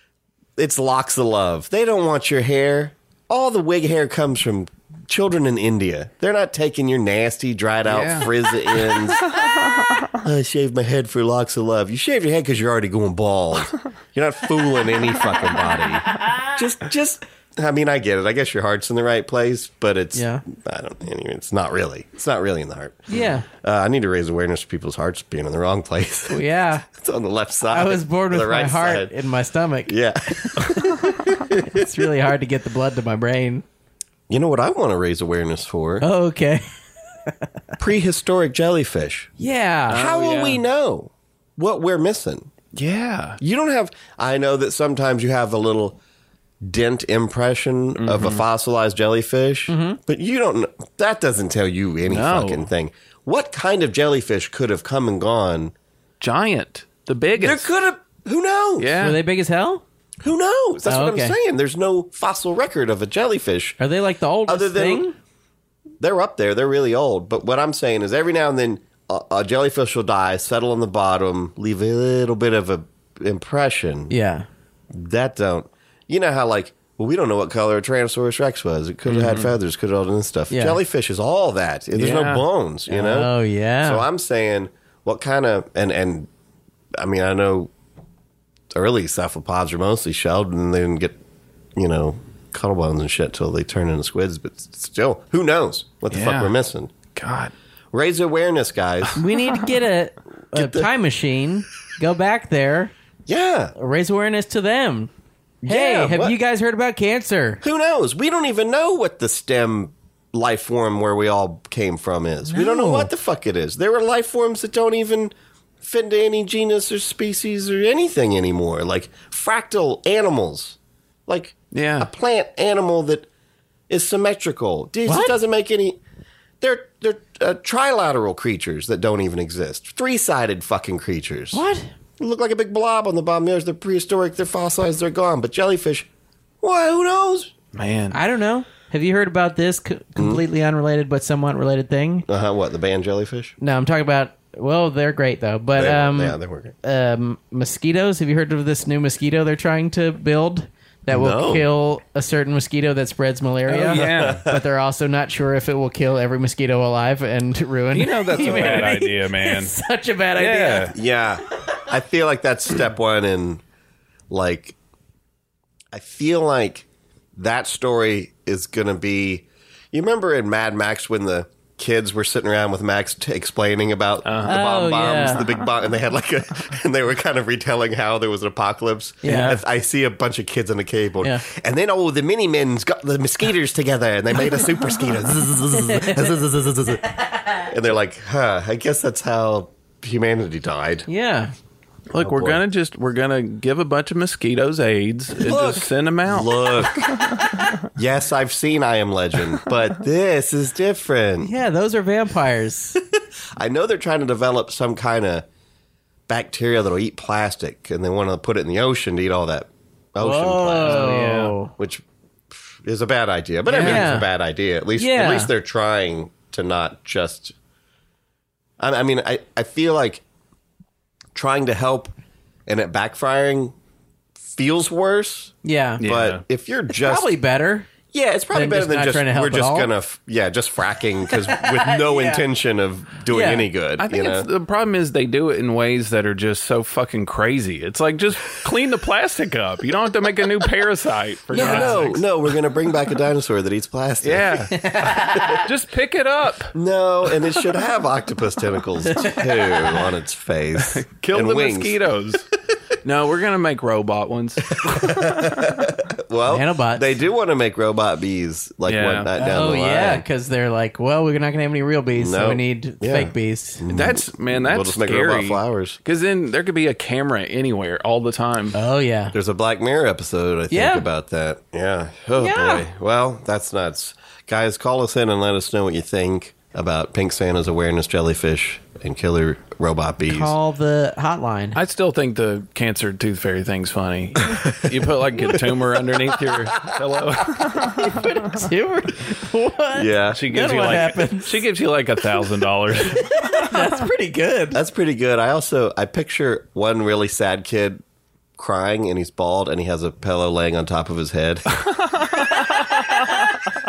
it's locks of love. They don't want your hair. All the wig hair comes from children in India. They're not taking your nasty, dried out Yeah. frizz ends. I shaved my head for locks of love. You shave your head because you're already going bald. You're not fooling any fucking body. Just, just I mean, I get it. I guess your heart's in the right place, but it's Yeah. I don't. Anyway, it's not really. It's not really in the heart. Yeah. Uh, I need to raise awareness of people's hearts being in the wrong place. Yeah. it's on the left side. I was or born the with my right heart side. in my stomach. Yeah. It's really hard to get the blood to my brain. You know what I want to raise awareness for? Oh, okay. Prehistoric jellyfish. Yeah. How will Oh, yeah. we know what we're missing? Yeah. You don't have. I know that sometimes you have a little dent impression of a Mm-hmm. fossilized jellyfish, but you don't. kn- That doesn't tell you any No. fucking thing. What kind of jellyfish could have come and gone? Giant. The There biggest. could have. Who knows? yeah. Were they big as hell? Who knows? That's Oh, what okay. I'm saying. There's no fossil record of a jellyfish. Are they like the oldest Other than- thing? They're up there. They're really old. But what I'm saying is, every now and then, a, a jellyfish will die, settle on the bottom, leave a little bit of a impression. Yeah. that don't you know how like well we don't know what color a tyrannosaurus rex was it could have had feathers could have all done this stuff Mm-hmm. Yeah. jellyfish is all that there's no Yeah. bones you know Oh, yeah. so i'm saying what kind of and and i mean i know early cephalopods are mostly shelled and they didn't get you know cuddle bones and shit till they turn into squids but still who knows what the fuck Yeah. we're missing God. raise awareness guys we need to get a, a time machine, go back there, yeah raise awareness to them. Hey, Yeah, have what- you guys heard about cancer? Who knows? We don't even know what the stem life form where we all came from is. We don't know No. what the fuck it is. There are life forms that don't even fit into any genus or species or anything anymore. Like fractal animals. Like Yeah. a plant animal that is symmetrical. It just What? doesn't make any they're they're uh, trilateral creatures that don't even exist. Three-sided fucking creatures. What? They look like a big blob on the bottom. There's they're prehistoric, they're fossilized, they're gone. But jellyfish, why? Who knows? Man. I don't know. Have you heard about this co- completely unrelated but somewhat related thing? Uh huh. What the band Jellyfish? No, I'm talking about. Well, they're great though, but They were- um, yeah, they were great. um, mosquitoes. Have you heard of this new mosquito they're trying to build that will No. kill a certain mosquito that spreads malaria? Oh, yeah. but they're also not sure if it will kill every mosquito alive and ruin. You know that's Bad idea, man. such a bad idea. Yeah. Yeah, I feel like that's step one, and like, I feel like that story is gonna be. You remember in Mad Max when the kids were sitting around with Max t- explaining about the bomb Oh, bombs, yeah. the big bomb, and they had like a, and they were kind of retelling how there was an apocalypse. Yeah. I, I see a bunch of kids in a cave, going, Yeah. and then oh, the mini men's got the mosquitoes together, and they made a super mosquito. and they're like, huh, I guess that's how humanity died. Yeah. Look, we're Oh, boy. gonna just we're gonna give a bunch of mosquitoes AIDS and Look. just send them out. Look, yes, I've seen I Am Legend, but this is different. Yeah, those are vampires. I know they're trying to develop some kind of bacteria that'll eat plastic, and they want to put it in the ocean to eat all that ocean plastic, Oh. which is a bad idea. But everything's Yeah. a bad idea. At least, Yeah. at least they're trying to not just. I, I mean, I, I feel like trying to help and it backfiring feels worse. Yeah. But if you're just Probably better. yeah, it's probably than better just than not just trying to help we're at just all. gonna f- yeah just fracking because with no intention of doing Yeah. any good. I think you it's, know? the problem is they do it in ways that are just so fucking crazy. It's like just clean the plastic up. You don't have to make a new parasite for no, God's no, sakes. no. We're gonna bring back a dinosaur that eats plastic. Yeah, just pick it up. No, and it should have octopus tentacles too on its face. Kill and the wings. mosquitoes. no, we're gonna make robot ones. Well, Nanobots. They do want to make robot bees like Yeah. one night down Oh the line. yeah, because they're like, well, we're not gonna have any real bees, so No. we need Yeah. fake bees. That's man. That's Mm. We'll just make scary. robot flowers. Because then there could be a camera anywhere all the time. Oh yeah. There's a Black Mirror episode, I think, Yeah. about that. Yeah. Oh, Yeah. boy. Well, that's nuts. Guys, call us in and let us know what you think about Pink Santa's awareness jellyfish and killer robot bees. Call the hotline. I still think the cancer tooth fairy thing's funny. you put like a tumor underneath your pillow. what? Yeah. She gives Then you what like happens? she gives you like a thousand dollars. That's pretty good. That's pretty good. I also, I picture one really sad kid crying and he's bald and he has a pillow laying on top of his head.